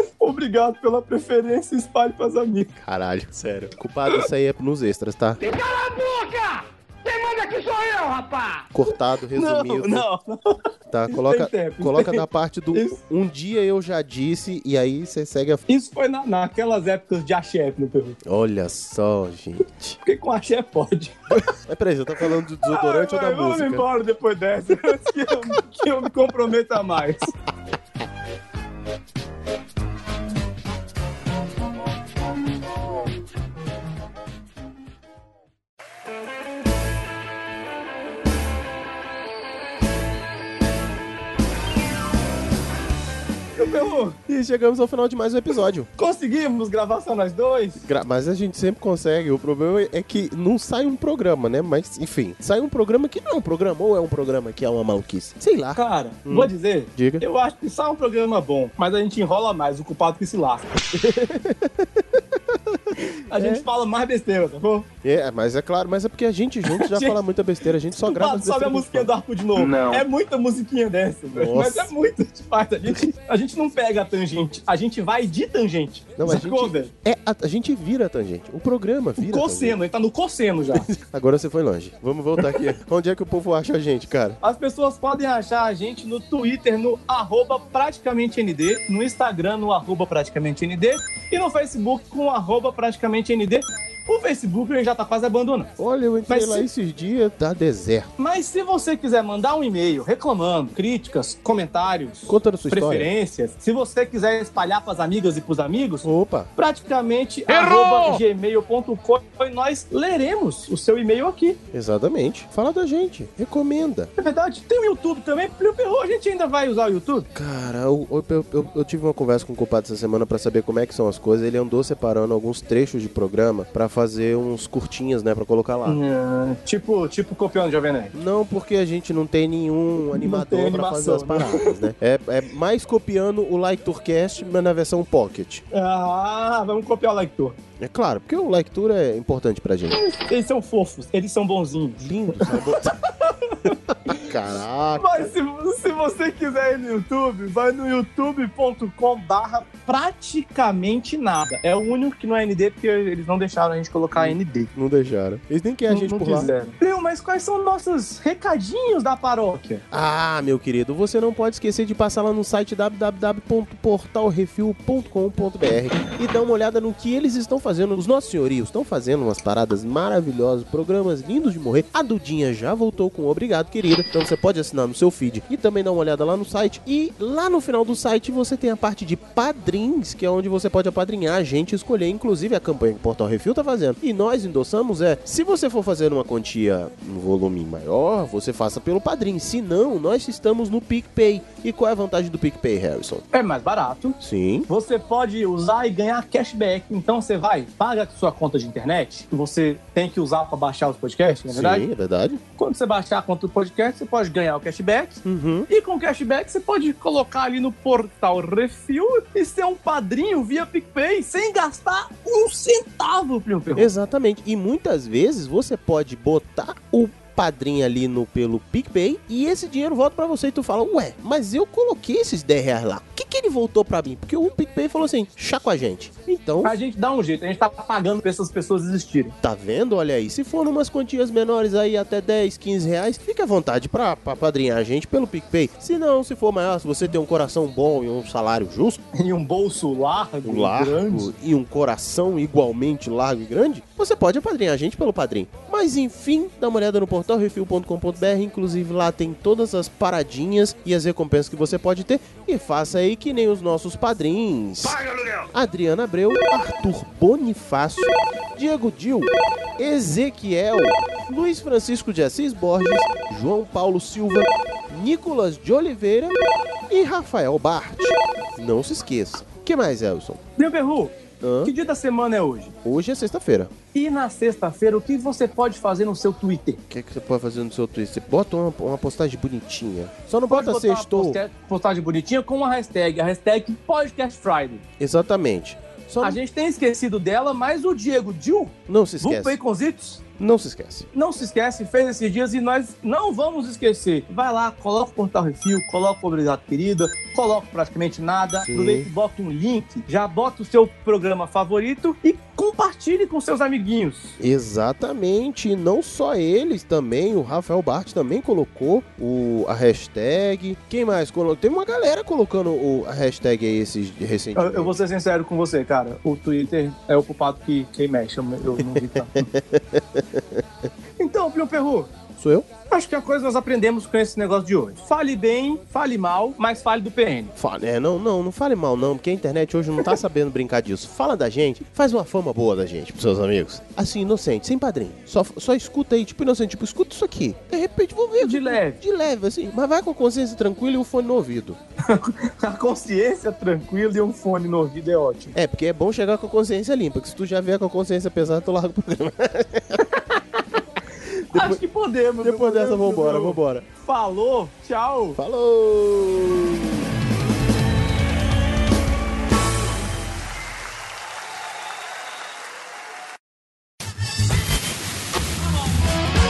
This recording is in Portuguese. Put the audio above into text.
Obrigado pela preferência, espalhe pras amigas. Caralho, sério. Culpado, isso aí é nos extras, tá? Cala a boca! Quem manda aqui sou eu, rapaz! Cortado, resumido. Não, não. Tá, coloca, tem tempo, coloca tem. da parte do um dia eu já disse e aí você segue a... Isso foi na- naquelas épocas de axé no Peru. Olha só, gente. Porque com axé pode. Mas peraí, você tá falando do desodorante Ai, ou da vai, Vamos música? embora depois dessa, antes que eu, que eu me comprometa mais. Peru, E chegamos ao final de mais um episódio. conseguimos gravar só nós dois? Gra- Mas a gente sempre consegue. O problema é que não sai um programa, né? Mas, enfim, sai um programa que não é um programa, ou é um programa que é uma maluquice. Sei lá. Cara, Hum. vou dizer, Diga. eu acho que sai um programa bom, mas a gente enrola mais, o culpado que se lasca. a gente fala mais besteira, tá bom? É, mas é claro, mas é porque a gente junto já Gente, fala muita besteira, a é gente só grava. Culpado, as sobe a besteiras musiquinha do que arco de novo. Não. É muita musiquinha dessa, velho. mas Nossa. é muito de fato. A gente, a gente não pega a tangente, a gente vai de tangente. fala. Não, a Sacou, gente, velho? é, a, a gente vira a tangente. O programa vira. a tangente. Cosseno, ele tá no cosseno já. Agora você foi longe. Vamos voltar aqui. Onde é que o povo acha a gente, cara? As pessoas podem achar a gente no Twitter, no arroba praticamente ND, no Instagram, no arroba praticamente ND, e no Facebook com arroba praticamente ND. O Facebook ele já tá quase abandonando. Olha, eu entrei Mas lá se- esses dias, tá deserto. Mas se você quiser mandar um e-mail reclamando, críticas, comentários, Conta a sua história. preferências, se você quiser espalhar pras amigas e pros amigos, Opa, praticamente Errou! arroba gmail.com e nós leremos o seu e-mail aqui. exatamente. Fala da gente, recomenda. É verdade, tem o YouTube também, Plio Perro, a gente ainda vai usar o YouTube? Cara, eu, eu- eu- eu tive uma conversa com o compadre essa semana pra saber como é que são as coisas. Ele andou separando alguns trechos de programa pra fazer uns curtinhas, né, Pra colocar lá. Hum, tipo, tipo copiando de Jovem Nerd. Não porque a gente não tem nenhum animador tem pra fazer as animação, né? paradas, né? É, é mais copiando o Like Tourcast, mas na versão Pocket. Ah, vamos copiar o Lector. É claro, porque o Like Tour é importante pra gente. Eles são fofos, eles são bonzinhos. Lindo, sabe? Caraca. Mas se, se você quiser ir no YouTube, vai no youtube.com barra praticamente nada. É o único que não é ND, porque eles não deixaram a gente colocar ND. Não deixaram. Eles nem querem a gente não por lá. quiseram. Meu, mas quais são nossos recadinhos da paróquia? Ah, meu querido, você não pode esquecer de passar lá no site www.portalrefil.com.br e dar uma olhada no que eles estão fazendo. Os nossos senhorios estão fazendo umas paradas maravilhosas, programas lindos de morrer. A Dudinha já voltou com Obrigado, querida. Então você pode assinar no seu feed e também dar uma olhada lá no site. E lá no final do site você tem a parte de padrinhos, que é onde você pode apadrinhar a gente e escolher, inclusive a campanha que o Portal Refil tá fazendo. E nós endossamos é, se você for fazer uma quantia uma, um volume maior, você faça pelo padrinho. Se não, nós estamos no PicPay. E qual é a vantagem do PicPay, Harrison? É mais barato. Sim. Você pode usar e ganhar cashback. Então você vai, paga sua conta de internet, que você tem que usar para baixar os podcasts, não é verdade? Sim, é verdade. Quando você baixar a conta do podcast, você pode ganhar o cashback. Uhum. E com o cashback, você pode colocar ali no portal Refil e ser um padrinho via PicPay sem gastar um centavo, primo. Perro. Exatamente. E muitas vezes você pode botar o padrinho ali no pelo PicPay e esse dinheiro volta para você e tu fala, ué, mas eu coloquei esses 10 reais lá. O que, que ele voltou para mim? Porque o PicPay falou assim, chá com a gente. Então... A gente dá um jeito, a gente tá pagando pra essas pessoas existirem. Tá vendo? Olha aí, se for umas quantias menores aí, até 10, 15 reais, fica à vontade pra, pra padrinhar a gente pelo PicPay. Se não, se for maior, se você tem um coração bom e um salário justo... E um bolso largo, um largo grande. E um coração igualmente largo e grande, você pode apadrinhar a gente pelo padrinho. Mas enfim, dá uma olhada no portal portalrefil.com.br, inclusive lá tem todas as paradinhas e as recompensas que você pode ter. E faça aí que nem os nossos padrinhos. Adriana Abreu, Arthur Bonifácio, Diego Dil, Ezequiel, Luiz Francisco de Assis Borges, João Paulo Silva, Nicolas de Oliveira e Rafael Bart. Não se esqueça. que mais, Elson? Meu Perru, que dia da semana é hoje? Hoje é sexta-feira. E na sexta-feira, o que você pode fazer no seu Twitter? O que, é que você pode fazer no seu Twitter? Você bota uma, uma postagem bonitinha. Só não pode bota sextou. postagem bonitinha com uma hashtag. A hashtag Podcast Friday. Exatamente. Só a não... gente tem esquecido dela, mas o Diego Dil... Não se esquece. Do Baconzitos... Não se esquece. Não se esquece, fez esses dias e nós não vamos esquecer. Vai lá, coloca o portal refil, coloca o Obrigado Querida, coloca praticamente nada, Sim. aproveita e bota um link, já bota o seu programa favorito e compartilhe com seus amiguinhos. Exatamente, e não só eles também, o Rafael Bart também colocou o, a hashtag. Quem mais colocou? Tem uma galera colocando o, a hashtag aí esses recentemente. Eu, eu vou ser sincero com você, cara. O Twitter é o culpado que quem mexe, eu, eu não vi tanto. Então, Plio Perru. Sou eu? Acho que é a coisa nós aprendemos com esse negócio de hoje. Fale bem, fale mal, mas fale do PN. Fala, é, não, não, não fale mal não, porque a internet hoje não tá sabendo brincar disso. Fala da gente, faz uma fama boa da gente pros seus amigos. Assim, inocente, sem padrinho. Só, só escuta aí, tipo inocente, tipo, escuta isso aqui. De repente vou ver. De tipo, leve. De leve, assim, mas vai com a consciência tranquila e o fone no ouvido. a consciência tranquila e um fone no ouvido é ótimo. É, porque é bom chegar com a consciência limpa, que se tu já vier com a consciência pesada, tu larga o programa. Depois, Acho que podemos. Depois dessa, vambora, vambora. Falou, tchau. Falou.